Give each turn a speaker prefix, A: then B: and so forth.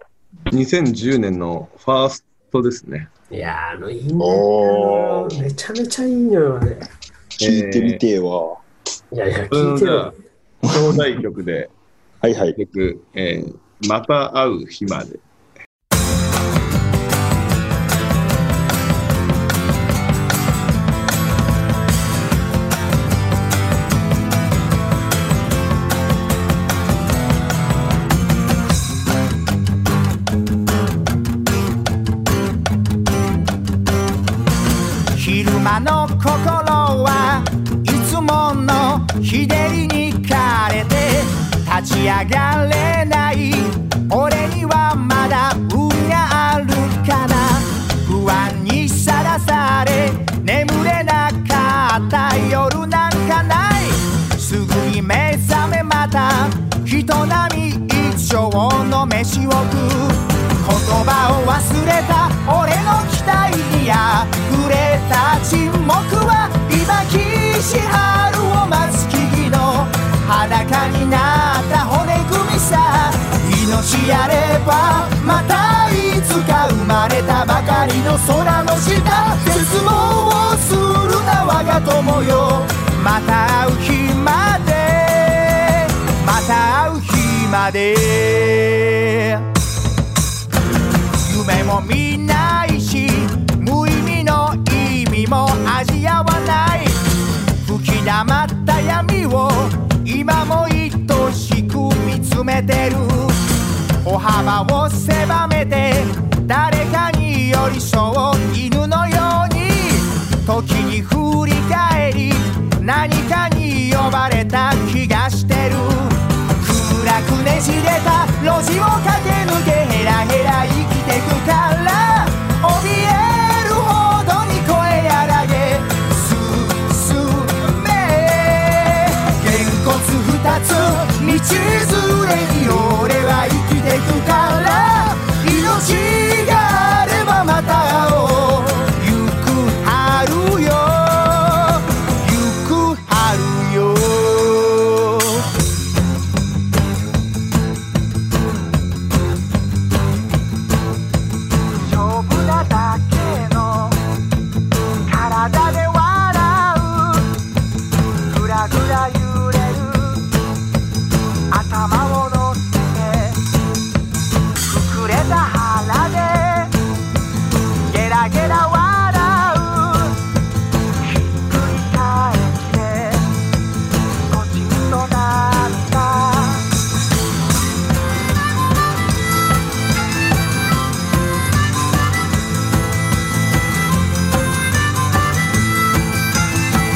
A: 2010年のファーストですね。
B: いやー、あの、いいね
C: お。
B: めちゃめちゃいいのよね。
C: 聞いてみてえわ。
B: いやいや、
A: それ
B: 聞
A: の
B: いて
A: じ
B: る
A: ゃあ、兄弟曲で、
C: はいはい。
A: 曲、えーまた会う日まで。
D: 昼間の心はいつもの日照りに枯れて立ち上がれない俺にはまだ運があるかな不安にさらされ眠れなかった夜なんかないすぐに目覚めまた人並み一丁の飯を食う言葉を忘れた俺の期待にあふれた沈黙は今岸春を待つ木々の裸になった骨組みさ命やればまたいつか生まれたばかりの空の下絶望をするな我が友よまた会う日までまた会う日まで夢も見ないし無意味の意味も味合わない吹き溜まった闇を今も愛しく見つめてる歩幅を狭めて誰かに寄り添う犬のように時に振り返り何かに呼ばれた気がしてる暗くねじれた路地を駆け抜けヘラヘラ生きてくから怯えるほどに声やらげ進めげんこつ二つ道連れに俺は生きてくから命があればまた会おうゆく春よゆく春よ丈夫なだけの体で笑うぐらぐら揺れる頭を乗せて